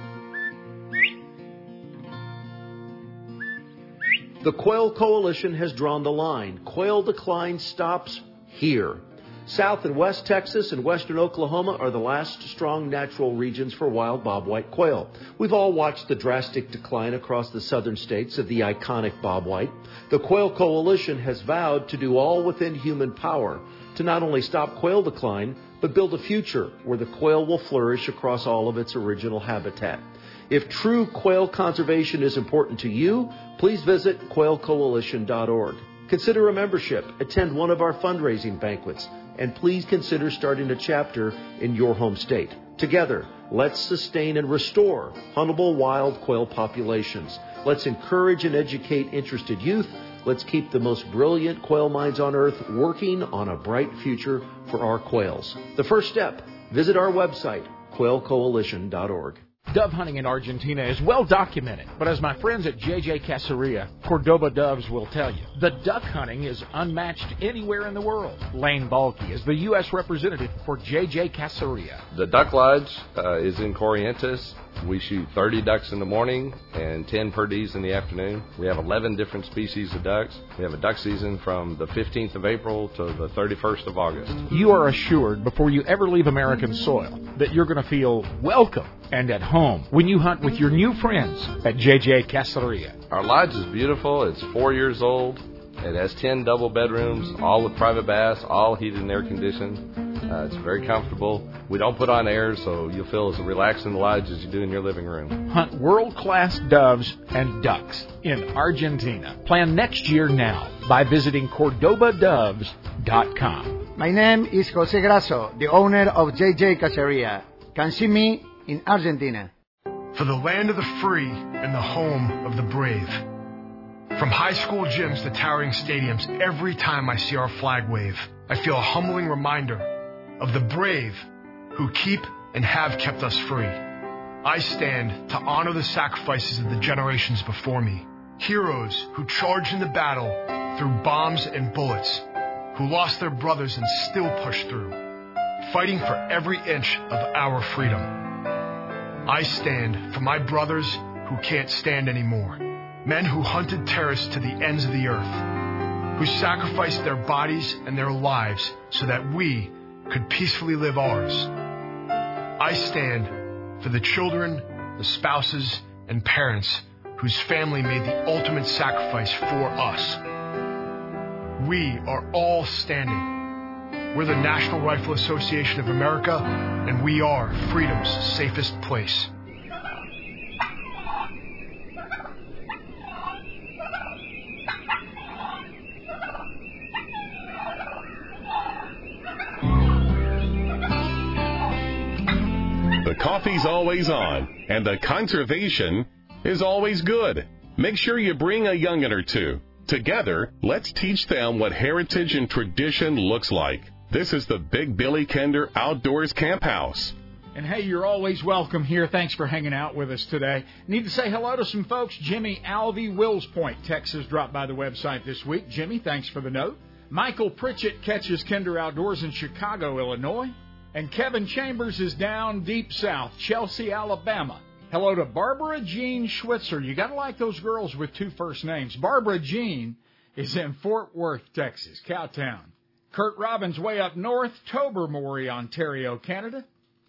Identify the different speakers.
Speaker 1: The Quail Coalition has drawn the line. Quail decline stops here. South and West Texas and Western Oklahoma are the last strong natural regions for wild bobwhite quail. We've all watched the drastic decline across the southern states of the iconic bobwhite. The Quail Coalition has vowed to do all within human power to not only stop quail decline, but build a future where the quail will flourish across all of its original habitat. If true quail conservation is important to you, please visit quailcoalition.org. Consider a membership, attend one of our fundraising banquets, and please consider starting a chapter in your home state. Together, let's sustain and restore huntable wild quail populations. Let's encourage and educate interested youth. Let's keep the most brilliant quail minds on earth working on a bright future for our quails. The first step, visit our website, quailcoalition.org.
Speaker 2: Dove hunting in Argentina is well documented, but as my friends at JJ Caceria, Cordoba Doves will tell you, the duck hunting is unmatched anywhere in the world. Lane Balky is the U.S. representative for JJ Caceria.
Speaker 3: The Duck Lodge uh, is in Corrientes. We shoot 30 ducks in the morning and 10 per perdees in the afternoon. We have 11 different species of ducks. We have a duck season from the 15th of April to the 31st of August.
Speaker 2: You are assured before you ever leave American soil that you're going to feel welcome and at home when you hunt with your new friends at JJ Caceria.
Speaker 3: Our lodge is beautiful. It's four years old. It has 10 double bedrooms, all with private baths, all heated and air conditioned. Uh, it's very comfortable. We don't put on air, so you'll feel as relaxed in the lodge as you do in your living room.
Speaker 2: Hunt world class doves and ducks in Argentina. Plan next year now by visiting CordobaDoves.com.
Speaker 4: My name is Jose Grasso, the owner of JJ Caceria. Can see me in Argentina.
Speaker 5: For the land of the free and the home of the brave. From high school gyms to towering stadiums, every time I see our flag wave, I feel a humbling reminder of the brave who keep and have kept us free. I stand to honor the sacrifices of the generations before me, heroes who charged in the battle through bombs and bullets, who lost their brothers and still pushed through, fighting for every inch of our freedom. I stand for my brothers who can't stand anymore, men who hunted terrorists to the ends of the earth, who sacrificed their bodies and their lives so that we could peacefully live ours. I stand for the children, the spouses, and parents whose family made the ultimate sacrifice for us. We are all standing. We're the National Rifle Association of America, and we are freedom's safest place.
Speaker 6: Coffee's always on, and the conservation is always good. Make sure you bring a youngin' or two. Together, let's teach them what heritage and tradition looks like. This is the Big Billy Kinder Outdoors Camp House.
Speaker 2: And hey, you're always welcome here. Thanks for hanging out with us today. Need to say hello to some folks. Jimmy Alvey, Wills Point, Texas, dropped by the website this week. Jimmy, thanks for the note. Michael Pritchett catches Kinder Outdoors in Chicago, Illinois. And Kevin Chambers is down deep south, Chelsea, Alabama. Hello to Barbara Jean Schwitzer. You gotta like those girls with two first names. Barbara Jean is in Fort Worth, Texas, Cowtown. Kurt Robbins way up north, Tobermory, Ontario, Canada.